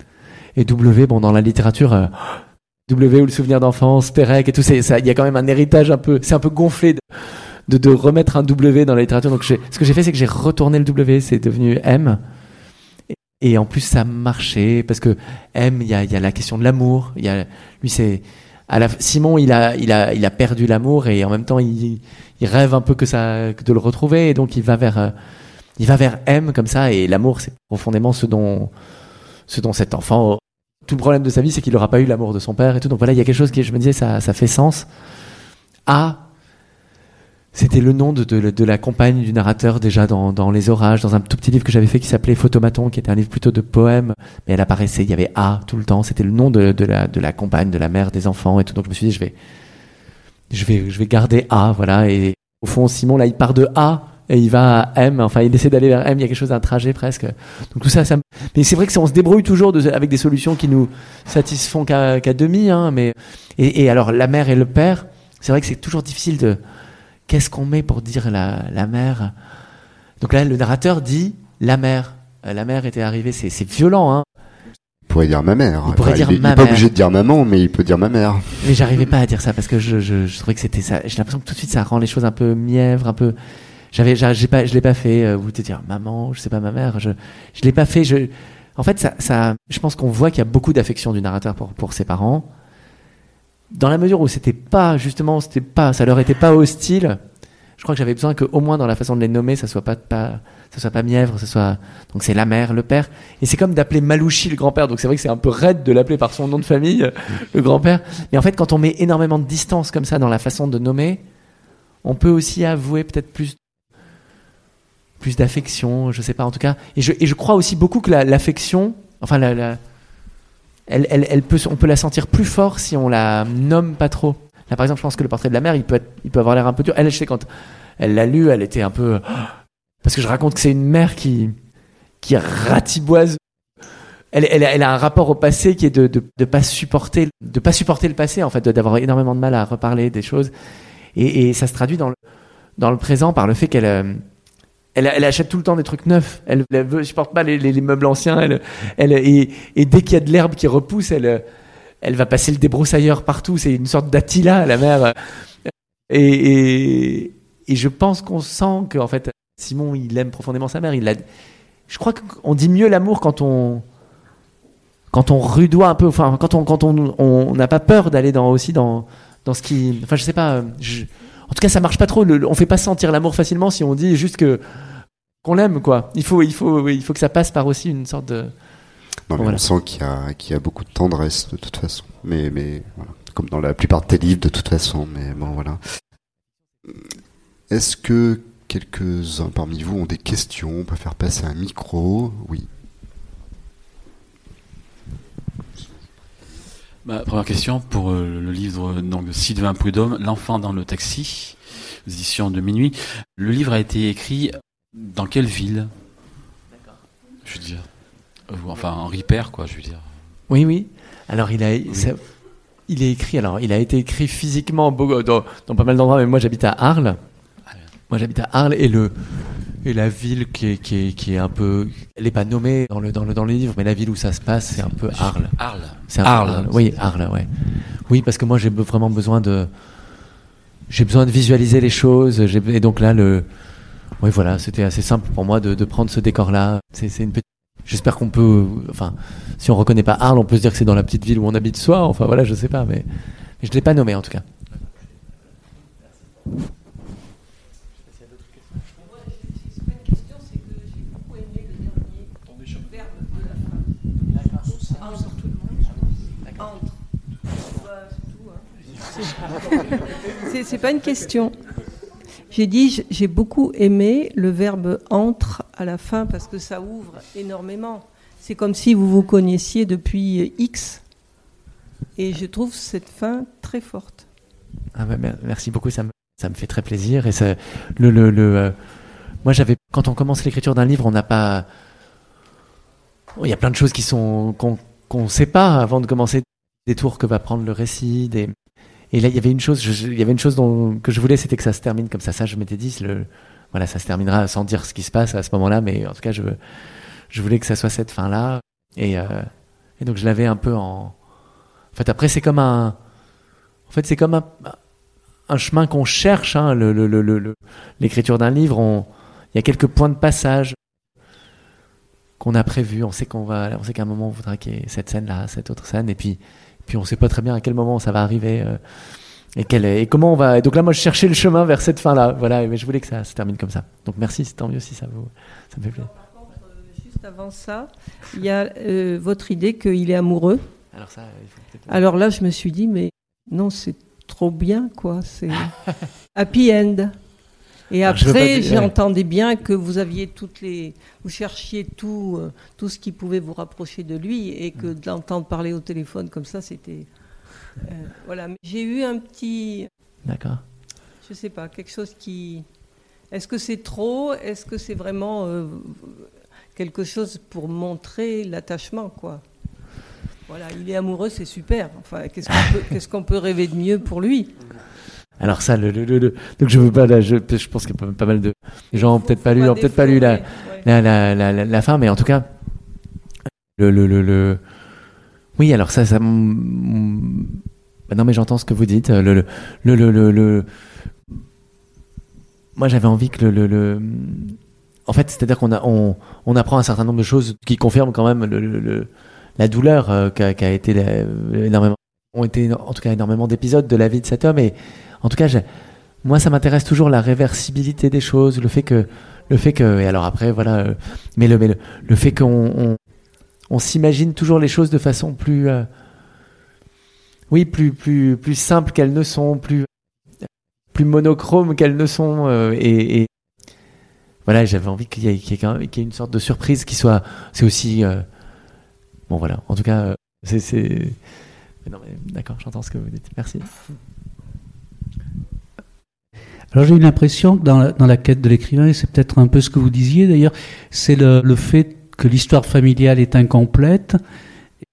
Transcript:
Et W, bon, dans la littérature. Euh, w ou le souvenir d'enfance, Pérec et tout, il y a quand même un héritage un peu, c'est un peu gonflé de, remettre un W dans la littérature. Donc ce que j'ai fait, c'est que j'ai retourné le W, c'est devenu M. Et, en plus, ça marchait parce que M, il y a, y a, la question de l'amour. Il y a, lui, c'est à la, Simon, il a, il a, il a perdu l'amour et en même temps, il, il rêve un peu que ça, que de le retrouver et donc il va vers, euh, il va vers M comme ça. Et l'amour, c'est profondément ce dont, ce dont cet enfant tout le problème de sa vie, c'est qu'il n'aura pas eu l'amour de son père et tout. Donc voilà, il y a quelque chose qui, je me disais, ça, ça fait sens. A, c'était le nom de, de, de, la compagne du narrateur déjà dans, dans, Les Orages, dans un tout petit livre que j'avais fait qui s'appelait Photomaton, qui était un livre plutôt de poèmes, mais elle apparaissait, il y avait A tout le temps, c'était le nom de, de, la, de la compagne, de la mère des enfants et tout. Donc je me suis dit, je vais, je vais, je vais garder A, voilà. Et au fond, Simon, là, il part de A et il va à M, enfin il essaie d'aller vers M, il y a quelque chose d'un trajet presque. Donc tout ça, ça mais c'est vrai que on se débrouille toujours de, avec des solutions qui nous satisfont qu'à qu demi, hein, mais et, et alors la mère et le père, c'est vrai que c'est toujours difficile de qu'est-ce qu'on met pour dire la, la mère Donc là, le narrateur dit la mère. Euh, la mère était arrivée, c'est violent, hein. Il pourrait dire ma mère. Il pourrait enfin, dire il, ma il est mère. pas obligé de dire maman, mais il peut dire ma mère. Mais j'arrivais pas à dire ça parce que je, je, je trouvais que c'était ça. J'ai l'impression que tout de suite ça rend les choses un peu mièvres, un peu. J'avais, j'ai pas, je l'ai pas fait. Euh, vous te dire maman, je sais pas ma mère. Je, je l'ai pas fait. Je, en fait, ça, ça, je pense qu'on voit qu'il y a beaucoup d'affection du narrateur pour pour ses parents. Dans la mesure où c'était pas justement, c'était pas, ça leur était pas hostile je crois que j'avais besoin qu'au moins dans la façon de les nommer, ça soit pas, ça soit pas mièvre, ça soit donc c'est la mère, le père, et c'est comme d'appeler Malouchi le grand-père. Donc c'est vrai que c'est un peu raide de l'appeler par son nom de famille, le grand-père. Mais en fait, quand on met énormément de distance comme ça dans la façon de nommer, on peut aussi avouer peut-être plus plus d'affection, je sais pas en tout cas. Et je, et je crois aussi beaucoup que l'affection, enfin la, la elle, on peut la sentir plus fort si on la nomme pas trop. Là, par exemple, je pense que le portrait de la mère, il peut, avoir l'air un peu dur. Elle, je sais, quand elle l'a lu, elle était un peu. Parce que je raconte que c'est une mère qui, qui ratiboise elle, a un rapport au passé qui est de, de pas supporter, pas supporter le passé en fait, d'avoir énormément de mal à reparler des choses, et, ça se traduit dans le, dans le présent par le fait qu'elle, euh, elle, elle, achète tout le temps des trucs neufs. Elle, ne supporte pas les, les, les, meubles anciens. Elle, elle, et, dès qu'il y a de l'herbe qui repousse, elle, elle va passer le débroussailleur partout. C'est une sorte d'Attila, la mère. Et, je pense qu'on sent qu'en fait, Simon, il aime profondément sa mère. Je crois qu'on dit mieux l'amour quand on quand on rudoie un peu, enfin quand on quand on n'a pas peur d'aller dans aussi dans dans ce qui, enfin je sais pas, je, en tout cas ça marche pas trop. Le, on fait pas sentir l'amour facilement si on dit juste que qu'on l'aime quoi. Il faut il faut il faut que ça passe par aussi une sorte de. Non, mais on sent qu'il y a qu'il y a beaucoup de tendresse de toute façon. Mais mais voilà. comme dans la plupart de tes livres de toute façon. Mais bon voilà. Est-ce que quelques-uns parmi vous ont des questions? On peut faire passer un micro? Oui. Bah, première question pour euh, le livre donc, de Sylvain Prudhomme, L'enfant dans le taxi, édition de minuit. Le livre a été écrit dans quelle ville? Je veux dire, euh, enfin en Ripper, quoi, je veux dire. Oui, oui. Alors il a, Ça, il est écrit. Alors il a été écrit physiquement dans, dans pas mal d'endroits, mais moi j'habite à Arles. Ah, moi j'habite à Arles et le et la ville qui est, qui est, qui est un peu, elle n'est pas nommée dans le, dans le, dans le livre, mais la ville où ça se passe, c'est un peu Arles. Arles. C'est Arles. Oui, Arles, ouais. Oui, parce que moi j'ai vraiment besoin de, j'ai besoin de visualiser les choses. Et donc là, le, oui, voilà, c'était assez simple pour moi de, de prendre ce décor-là. C'est une petite, j'espère qu'on peut, enfin, si on reconnaît pas Arles, on peut se dire que c'est dans la petite ville où on habite soi. Enfin voilà, je sais pas, mais, mais je l'ai pas nommé en tout cas. C'est pas une question. J'ai dit, j'ai beaucoup aimé le verbe entre à la fin parce que ça ouvre énormément. C'est comme si vous vous connaissiez depuis X. Et je trouve cette fin très forte. Ah merci beaucoup, ça me, ça me, fait très plaisir. Et le, le, le euh, moi, j'avais, quand on commence l'écriture d'un livre, on n'a pas. Il y a plein de choses qui sont qu'on ne sait pas avant de commencer des tours que va prendre le récit, des, et là, il y avait une chose, que je voulais, c'était que ça se termine comme ça. Ça, je m'étais dit, voilà, ça se terminera sans dire ce qui se passe à ce moment-là, mais en tout cas, je, voulais que ça soit cette fin-là. Et, euh, et donc, je l'avais un peu en. En fait, après, c'est comme un. En fait, c'est comme un, chemin qu'on cherche. Hein, l'écriture d'un livre, il y a quelques points de passage qu'on a prévus. On sait qu'on va, on sait qu'à un moment, on voudra qu'il y ait cette scène-là, cette autre scène, et puis puis on ne sait pas très bien à quel moment ça va arriver euh, et, quel est, et comment on va. Et donc là, moi, je cherchais le chemin vers cette fin-là. Voilà, mais je voulais que ça se termine comme ça. Donc merci, c'est tant mieux si ça vous, ça me fait plaisir. Par contre, euh, juste avant ça, il y a euh, votre idée qu'il est amoureux. Alors ça, Alors là, je me suis dit, mais non, c'est trop bien, quoi. C'est happy end. Et après, j'entendais bien que vous aviez toutes les, vous cherchiez tout, euh, tout ce qui pouvait vous rapprocher de lui, et que de l'entendre parler au téléphone comme ça, c'était, euh, voilà. J'ai eu un petit, d'accord. Je sais pas, quelque chose qui, est-ce que c'est trop, est-ce que c'est vraiment euh, quelque chose pour montrer l'attachement, quoi? Voilà, il est amoureux, c'est super. Enfin, qu'est-ce qu'on peut, qu'est-ce qu'on peut rêver de mieux pour lui? Alors ça, le, le, le, donc je veux pas, là, je, je pense qu'il y a pas, mal de gens peut-être pas lu, ont peut-être pas lu la, la, la, la, la, fin, mais en tout cas, le, le, le, oui, alors ça, ça, bah non mais j'entends ce que vous dites. Le, le, le, le, le, moi j'avais envie que le, le, en fait, c'est-à-dire qu'on a, on, on apprend un certain nombre de choses qui confirment quand même le, le la douleur euh, qu'a qu été énormément, ont été en tout cas énormément d'épisodes de la vie de cet homme et en tout cas, moi, ça m'intéresse toujours la réversibilité des choses, le fait que, le fait que, et alors après, voilà, euh, mais le, mais le, fait qu'on on, s'imagine toujours les choses de façon plus, euh, oui, plus, plus, plus simple qu'elles ne sont, plus, plus monochrome qu'elles ne sont, euh, et, voilà, j'avais envie qu'il y, ait, y, ait une sorte de surprise qui soit, c'est aussi, bon voilà, en tout cas, c'est, d'accord, j'entends ce que vous dites, merci. Alors j'ai eu l'impression que dans la, dans la, quête de l'écrivain, et c'est peut-être un peu ce que vous disiez d'ailleurs, c'est le, le, fait que l'histoire familiale est incomplète,